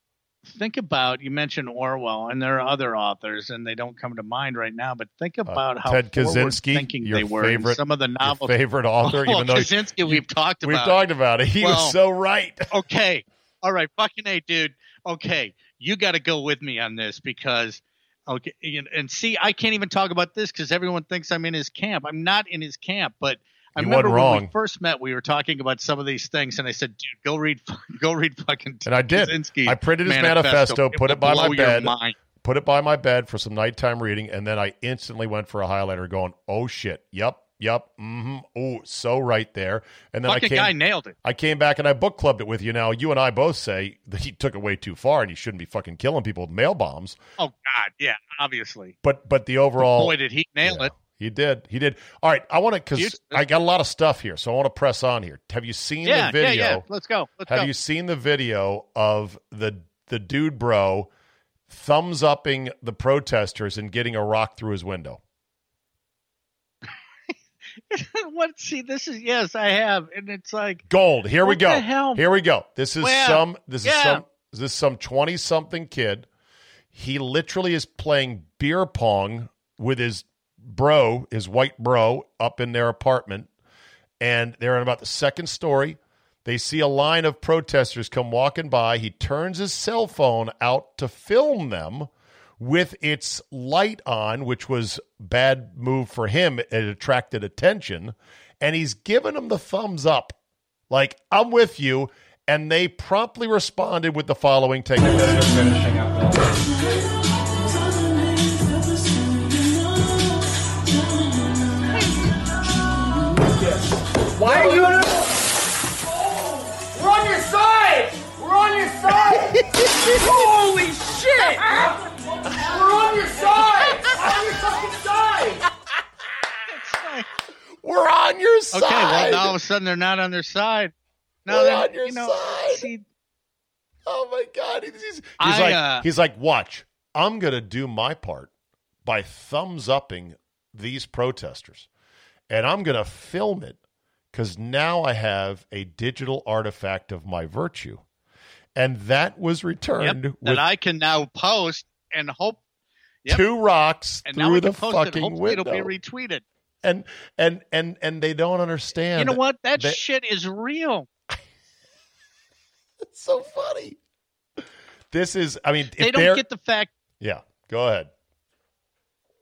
think about you mentioned Orwell, and there are other authors, and they don't come to mind right now. But think about how Uh, Ted Kaczynski, thinking your they were. favorite- some of the novels. favorite author, Oh, even though Kaczynski, we've talked about, we've about. talked about it. He Well- was so right. okay, all right, fucking a, dude. Okay, you got to go with me on this because. Okay, and- and see, I can't even talk about this because everyone thinks I'm in his camp. I'm not in his camp, but I You remember when wrong. we first met, we were talking about some of these things, and I said, "Dude, go read, go read fucking." And I did. I printed his manifesto, put will it by my bed. Put it by my bed for some nighttime reading, and then I instantly went for a highlighter, going, "Oh shit, yep, yep, mm-hmm, oh, so right there." And then I came, guy nailed it. I came back and I book clubbed it with you. Now you and I both say that he took it way too far, and he shouldn't be fucking killing people with mail bombs. Oh God, yeah, obviously. But but the overall, Boy, did he nail Yeah, it. He did. He did. All right. I want to because I got a lot of stuff here, so I want to press on here. Have you seen Yeah, the yeah, video? yeah. Let's go. Let's Have go. you seen the video of the the dude bro thumbs upping the protesters and getting a rock through his window? what? See, this is yes, I have, and it's like Gold. Here we go. Here we go. This is Where? some. This is Yeah. some. This is some twenty something kid. He literally is playing beer pong with his bro, his white bro, up in their apartment, and they're in about the second story. They see a line of protesters come walking by. He turns his cell phone out to film them with its light on, which was bad move for him. It attracted attention, and he's giving them the thumbs up, like I'm with you. And they promptly responded with the following: "Take Holy shit! We're on your side. On your fucking side. We're on your side. okay. Well, now all of a sudden they're not on their side. No, We're they're on your you know, side. See, Oh my god, he's, he's, he's I, like uh, he's like, watch, I'm gonna do my part by thumbs upping these protesters, and I'm gonna film it because now I have a digital artifact of my virtue, and that was yep, returned with that I can now post and hope, yep. two rocks and through the it. fucking Hopefully, window, it'll be retweeted. and and and and they don't understand. You know what? That that- shit is real. It's so funny. This is, I mean, They don't get the fact. yeah. Go ahead.